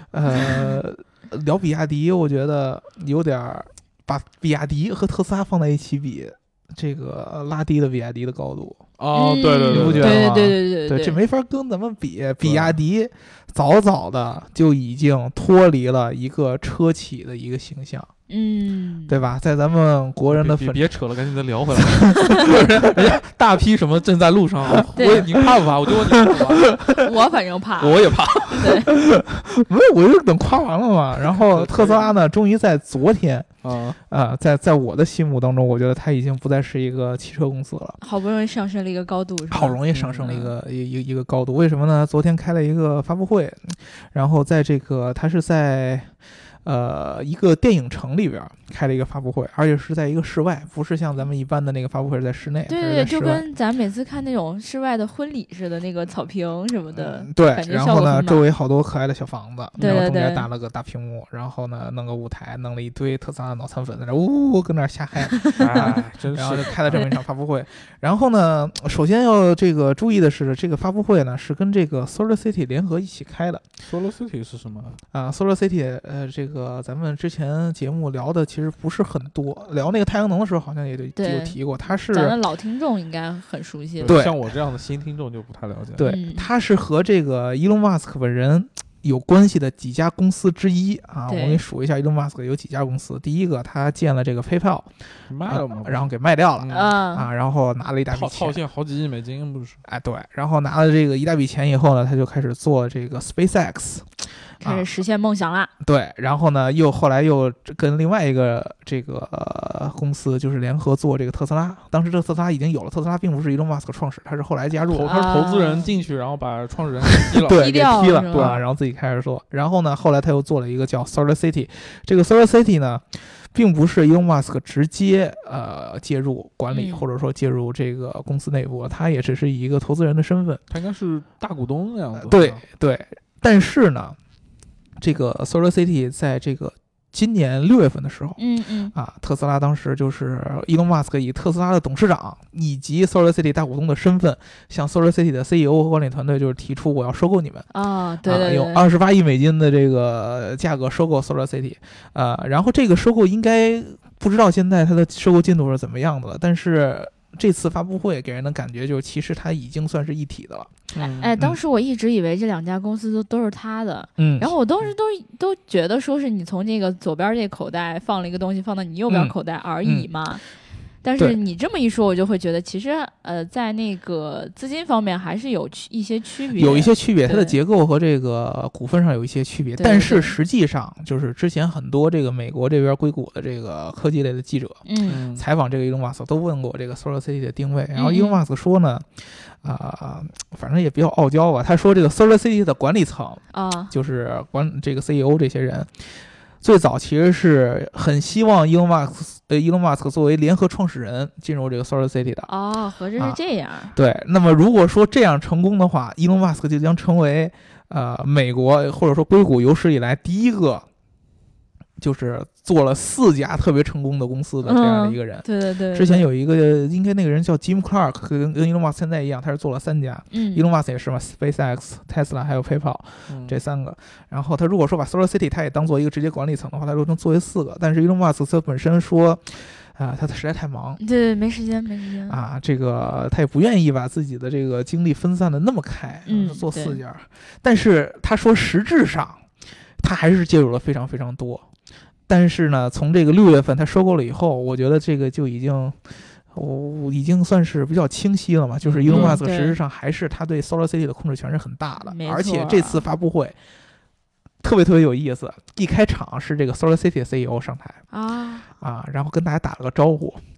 呃聊比亚迪，我觉得有点儿把比亚迪和特斯拉放在一起比，这个拉低了比亚迪的高度。哦，嗯对对你不觉对对对得吗对对对这没法跟咱们比。比亚迪早早的就已经脱离了一个车企的一个形象，嗯，对吧？在咱们国人的别粉别别扯了，赶紧再聊回来。人家大批什么正在 路上，我对也你怕不怕？我就问你怕 不我反正怕怕，，我也怕。没有，我就等夸完 了嘛。然后特斯拉呢，终于在昨天啊，啊、在在我的心目当中，我觉得它已经不再是一个汽车公司了，好不容易上升了一个高度，是吧好容易上嗯升了一个一一一个高度。为什么呢？昨天开了一个发布会，然后在这个它是在。呃，一个电影城里边儿开了一个发布会，而且是在一个室外，不是像咱们一般的那个发布会是在室内，对它对是对，在就室外。跟咱每次看那种室外的婚礼似的，那个草坪什么的嗯，对感，觉然效后果呢，很周满围好多可爱的小房子，对对然后中间对搭了个大屏幕，然后呢，弄个舞台，弄了一堆特斯拉的脑残粉在那呜呜呜跟那儿瞎嗨，哎，真然后就是开了这么一场发布会。然后呢，首先要这个注意的是，这个发布会呢是跟这个 Solar City 联合一起开的 Solo City 是什么？啊。Solar City，呃，这个咱们之前节目聊的其实不是很多，聊那个太阳能的时候好像也就对有提过，它是咱的老听众应该很熟悉了，对像我这样的新听众就不太了解。对嗯，它是和这个 Elon Musk 本人。有关系的几家公司之一啊，我对给你数一下，Elon Musk 有几家公司。第一个，他建了这个 PayPal，、卖了吗？然后给卖掉了、嗯啊嗯，啊，然后拿了一大笔套钱套，现好几亿美金不是？哎，对，然后拿了这个一大笔钱以后呢，他就开始做这个 SpaceX，开始实现梦想啦。对，然后呢，又后来又跟另外一个这个、呃公司就是联合做这个特斯拉。当时这个特斯拉已经有了，特斯拉并不是 Elon Musk 创始，他是后来加入投啊他是投资人进去，然后把创始人给踢了。对，踢给掉踢了了，是对吧啊，然后自己开始做。然后呢，后来他又做了一个叫 Solar City，这个 Solar City 呢，并不是 Elon Musk 直接呃介入管理，嗯或者说介入这个公司内部，他也只是以一个投资人的身份。 他应该是大股东那样子。嗯对对，但是呢，这个 Solar City 在这个今年六月份的时候。嗯嗯啊，特斯拉当时就是 Elon Musk 以特斯拉的董事长以及 Solar City 大股东的身份，向 Solar City 的 CEO 和管理团队就是提出我要收购你们。啊，对对啊、用对，二十八亿美金的这个价格收购 Solar City，呃，然后这个收购应该不知道现在它的收购进度是怎么样的了，但是这次发布会给人的感觉就是，其实它已经算是一体的了。嗯，哎，当嗯时我一直以为这两家公司都都是他的，嗯然后我当时都都觉得说是你从那个左边这口袋放了一个东西放到你右边嗯口袋而已嗯嘛。但对是你这么一说，我就会觉得其实呃，在那个资金方面还是有区一些区别，有一些区别，它的对结构和这个股份上有一些区别，对但对是对实际上就是之前很多这个美国这边硅谷的这个科技类的记者，嗯嗯采访这个伊隆马斯克都问过这个 Solar City 的定位，然嗯后嗯伊隆马斯克说呢，啊、反正也比较傲娇吧，他说这个 Solar City 的管理层啊，就是管这个 CEO 这些人。最早其实是很希望伊隆马斯呃伊隆马斯克作为联合创始人进入这个 Solar City 的。哦，合着是啊这样，对，那么如果说这样成功的话，伊隆马斯克就将成为呃美国或者说硅谷有史以来第一个，就是做了四家特别成功的公司的这样的一个人。对对嗯对，之前有一个，应该那个人叫 Jim Clark，跟跟 Elon Musk 现在一样，他是做了三家、嗯 e l o n Musk 也是嘛，SpaceX、Tesla 还有 PayPal 嗯这三个。然后他如果说把 Solar City 他也当做一个直接管理层的话，他就能作为四个。但是 Elon Musk 他本身说，啊、他实在太忙对对没时间没时间，啊，这个他也不愿意把自己的这个精力分散的那么开，啊嗯做四对家。但是他说实质上，他还是介入了非常非常多。但是呢，从这个六月份他收购了以后，我觉得这个就已经。我、已经算是比较清晰了嘛，就是嗯 Elon 嗯 Musk 对实质上还是他对 Solar City 的控制权是很大的没，而且错啊这次发布会特别特别有意思，一开场是这个 Solar City 的 CEO 上台，啊，啊，然后跟大家打了个招呼，